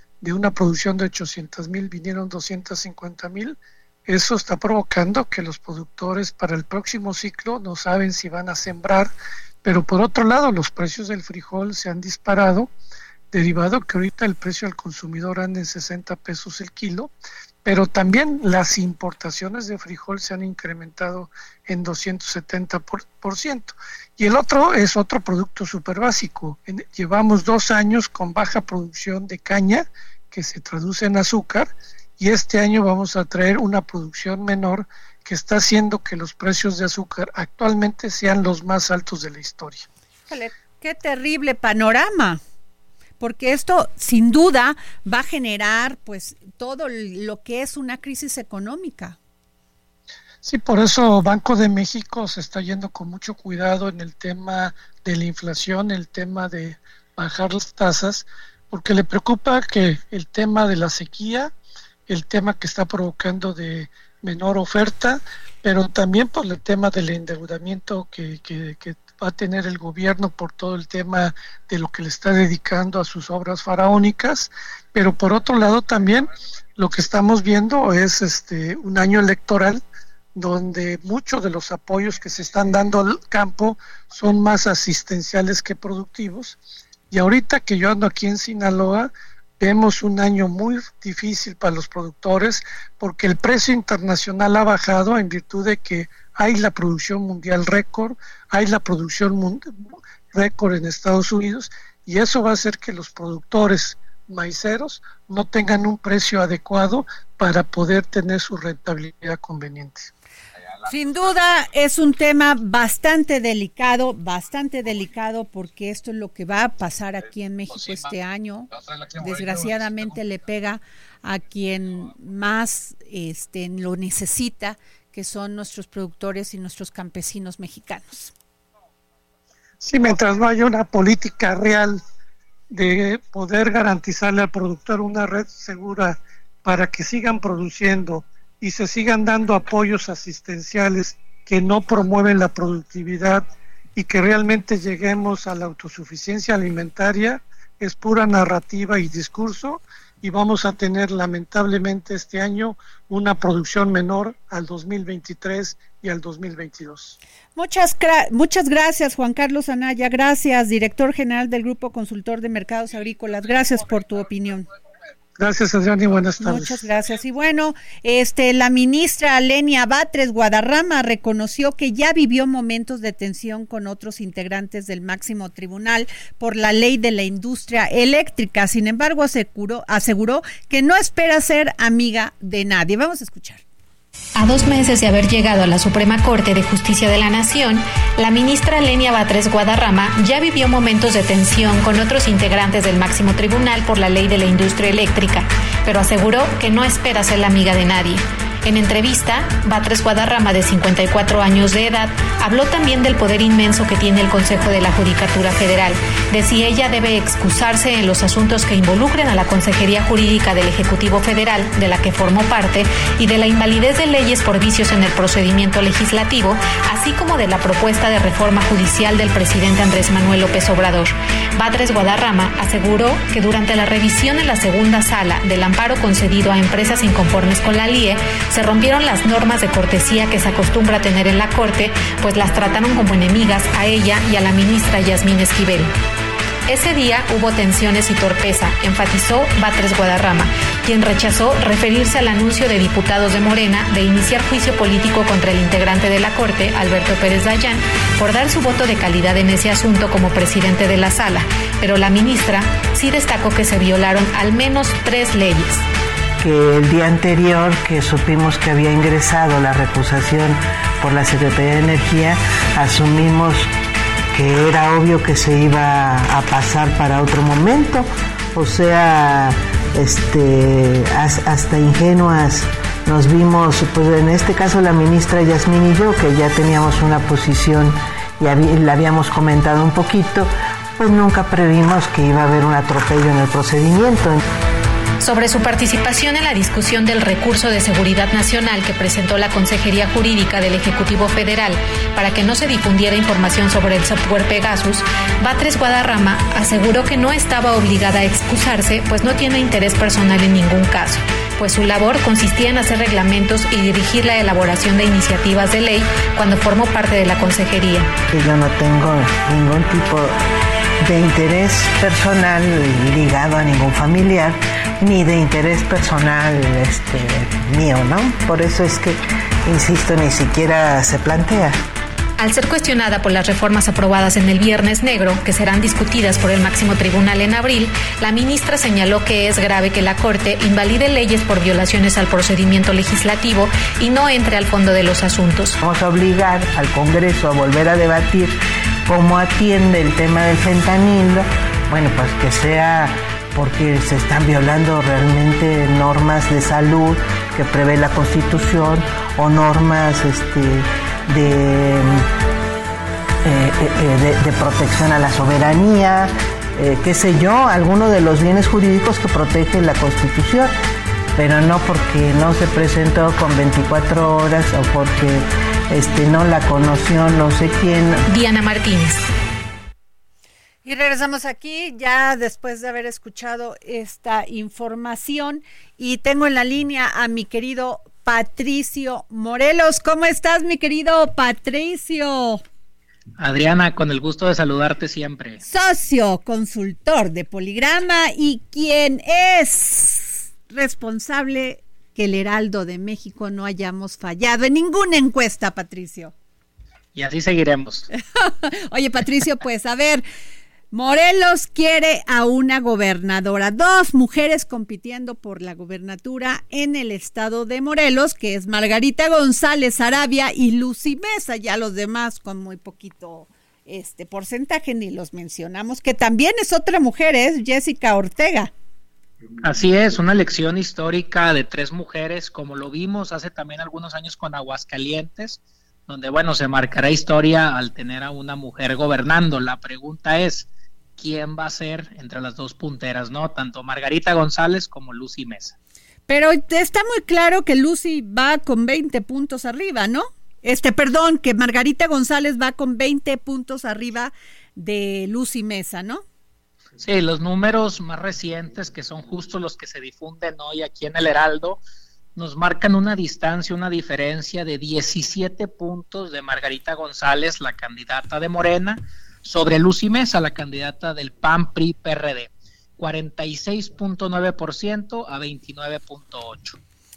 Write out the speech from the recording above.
de una producción de 800 mil, vinieron 250 mil. Eso está provocando que los productores para el próximo ciclo no saben si van a sembrar, pero por otro lado los precios del frijol se han disparado derivado que ahorita el precio al consumidor anda en 60 pesos el kilo, pero también las importaciones de frijol se han incrementado en 270%. Y el otro es otro producto súper básico. Llevamos dos años con baja producción de caña, que se traduce en azúcar, y este año vamos a traer una producción menor que está haciendo que los precios de azúcar actualmente sean los más altos de la historia. ¡Qué terrible panorama! Porque esto sin duda va a generar pues todo lo que es una crisis económica. Sí, por eso Banco de México se está yendo con mucho cuidado en el tema de la inflación, el tema de bajar las tasas, porque le preocupa que el tema de la sequía, el tema que está provocando de menor oferta, pero también por el tema del endeudamiento que, que, que va a tener el gobierno por todo el tema de lo que le está dedicando a sus obras faraónicas, pero por otro lado también lo que estamos viendo es este un año electoral donde muchos de los apoyos que se están dando al campo son más asistenciales que productivos. Y ahorita que yo ando aquí en Sinaloa, vemos un año muy difícil para los productores porque el precio internacional ha bajado en virtud de que hay la producción mundial récord, hay la producción récord en Estados Unidos y eso va a hacer que los productores maiceros no tengan un precio adecuado para poder tener su rentabilidad conveniente. Sin duda es un tema bastante delicado, bastante delicado porque esto es lo que va a pasar aquí en México este año. Desgraciadamente le pega a quien más este, lo necesita, que son nuestros productores y nuestros campesinos mexicanos. Sí, mientras no haya una política real de poder garantizarle al productor una red segura para que sigan produciendo y se sigan dando apoyos asistenciales que no promueven la productividad y que realmente lleguemos a la autosuficiencia alimentaria, es pura narrativa y discurso y vamos a tener lamentablemente este año una producción menor al 2023 y al 2022. Muchas, muchas gracias, Juan Carlos Anaya. Gracias, director general del Grupo Consultor de Mercados Agrícolas. Gracias por tu opinión. Gracias, Adrián, y buenas tardes. Muchas gracias. Y bueno, este, la ministra Lenia Batres Guadarrama reconoció que ya vivió momentos de tensión con otros integrantes del máximo tribunal por la ley de la industria eléctrica. Sin embargo, aseguró, aseguró que no espera ser amiga de nadie. Vamos a escuchar. A dos meses de haber llegado a la Suprema Corte de Justicia de la Nación, la ministra Lenia Batres Guadarrama ya vivió momentos de tensión con otros integrantes del máximo tribunal por la ley de la industria eléctrica, pero aseguró que no espera ser la amiga de nadie. En entrevista, Batres Guadarrama, de 54 años de edad, habló también del poder inmenso que tiene el Consejo de la Judicatura Federal, de si ella debe excusarse en los asuntos que involucren a la Consejería Jurídica del Ejecutivo Federal, de la que formó parte, y de la invalidez de leyes por vicios en el procedimiento legislativo, así como de la propuesta de reforma judicial del presidente Andrés Manuel López Obrador. Batres Guadarrama aseguró que durante la revisión en la segunda sala del amparo concedido a empresas inconformes con la LIE, se rompieron las normas de cortesía que se acostumbra a tener en la Corte, pues las trataron como enemigas a ella y a la ministra Yasmín Esquivel. Ese día hubo tensiones y torpeza, enfatizó Batres Guadarrama, quien rechazó referirse al anuncio de diputados de Morena de iniciar juicio político contra el integrante de la Corte, Alberto Pérez Dayán, por dar su voto de calidad en ese asunto como presidente de la sala. Pero la ministra sí destacó que se violaron al menos tres leyes que el día anterior que supimos que había ingresado la recusación por la Secretaría de Energía, asumimos que era obvio que se iba a pasar para otro momento, o sea, este, hasta ingenuas nos vimos, pues en este caso la ministra Yasmín y yo, que ya teníamos una posición y la habíamos comentado un poquito, pues nunca previmos que iba a haber un atropello en el procedimiento sobre su participación en la discusión del recurso de seguridad nacional que presentó la Consejería Jurídica del Ejecutivo Federal para que no se difundiera información sobre el software Pegasus, Batres Guadarrama aseguró que no estaba obligada a excusarse, pues no tiene interés personal en ningún caso, pues su labor consistía en hacer reglamentos y dirigir la elaboración de iniciativas de ley cuando formó parte de la consejería. Yo no tengo ningún tipo de interés personal ligado a ningún familiar ni de interés personal este, mío, ¿no? Por eso es que, insisto, ni siquiera se plantea. Al ser cuestionada por las reformas aprobadas en el Viernes Negro, que serán discutidas por el máximo tribunal en abril, la ministra señaló que es grave que la Corte invalide leyes por violaciones al procedimiento legislativo y no entre al fondo de los asuntos. Vamos a obligar al Congreso a volver a debatir cómo atiende el tema del fentanilo, bueno, pues que sea porque se están violando realmente normas de salud que prevé la Constitución o normas este, de, eh, eh, de, protección a la soberanía, eh, qué sé yo, alguno de los bienes jurídicos que protege la Constitución, pero no porque no se presentó con 24 horas o porque este, no la conoció no sé quién. Diana Martínez. Y regresamos aquí ya después de haber escuchado esta información y tengo en la línea a mi querido Patricio Morelos. ¿Cómo estás, mi querido Patricio? Adriana, con el gusto de saludarte siempre. Socio, consultor de Poligrama y quien es responsable que el Heraldo de México no hayamos fallado en ninguna encuesta, Patricio. Y así seguiremos. Oye, Patricio, pues a ver, Morelos quiere a una gobernadora, dos mujeres compitiendo por la gobernatura en el estado de Morelos, que es Margarita González Arabia y Lucy Mesa, ya los demás con muy poquito este porcentaje ni los mencionamos, que también es otra mujer, es Jessica Ortega. Así es, una elección histórica de tres mujeres, como lo vimos hace también algunos años con Aguascalientes, donde bueno, se marcará historia al tener a una mujer gobernando. La pregunta es, quién va a ser entre las dos punteras, ¿no? Tanto Margarita González como Lucy Mesa. Pero está muy claro que Lucy va con 20 puntos arriba, ¿no? Este, perdón, que Margarita González va con 20 puntos arriba de Lucy Mesa, ¿no? Sí, los números más recientes, que son justo los que se difunden hoy aquí en el Heraldo, nos marcan una distancia, una diferencia de 17 puntos de Margarita González, la candidata de Morena, sobre Lucy Mesa, la candidata del PAN PRI PRD, 46.9% a 29.8.